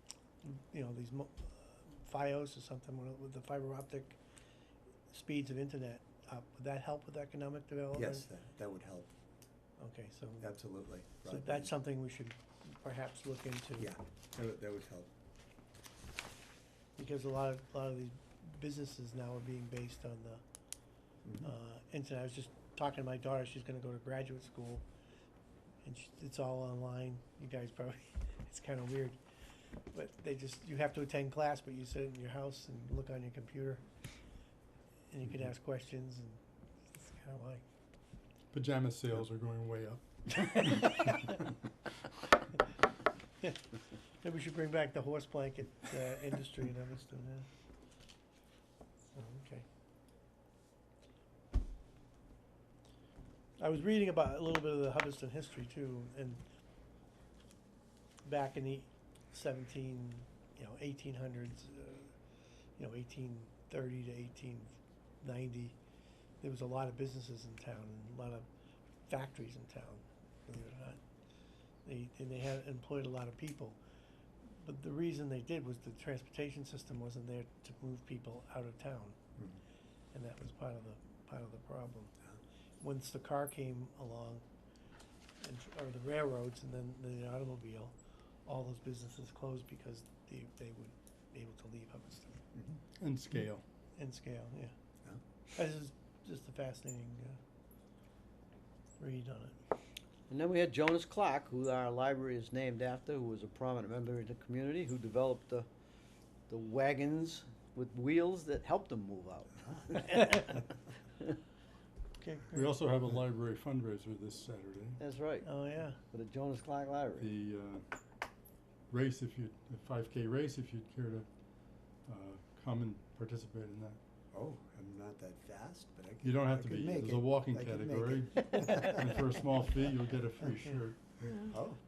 you know, these mo- uh, FiOS or something with- with the fiber optic speeds of internet up, would that help with economic development? Yes, that, that would help, Okay, so, absolutely. so broadband. that's something we should perhaps look into. Yeah, that would, that would help. Because a lot of, a lot of these businesses now are being based on the Mhm. uh, internet. I was just talking to my daughter. She's going to go to graduate school, and sh it's all online. You guys probably, it's kind of weird, but they just you have to attend class, but you sit in your house and look on your computer, and you can Mhm. ask questions, and it's kind of like Pajama sales are going way up. maybe we should bring back the horse blanket uh, industry and others to that. So, Oh, okay. I was reading about a little bit of the Hubbardston history too, and back in the seventeen, you know, eighteen hundreds, uh, you know, eighteen thirty to eighteen ninety, there was a lot of businesses in town and a lot of factories in town. Believe it or not, they and they had employed a lot of people, but the reason they did was the transportation system wasn't there to move people out of town, Mhm. and that was part of the part of the problem once the car came along, and, tr- or the railroads and then the automobile, all those businesses closed because they, they would be able to leave Hubbardston Mhm. And scale. in scale, yeah. Yeah. This is just a fascinating, uh, read on it. And then we had Jonas Clark, who our library is named after, who was a prominent member of the community, who developed the, the wagons with wheels that helped them move out. Okay, We great. also have a library fundraiser this Saturday That's right, Oh, yeah, for the Jonas Clark Library. the uh, race if you the 5k race if you'd care to uh, come and participate in that Oh, I'm not that fast, but I can. you don't have I to can be make there's it. a walking I can make category it. and for a small fee you'll get a free shirt Oh.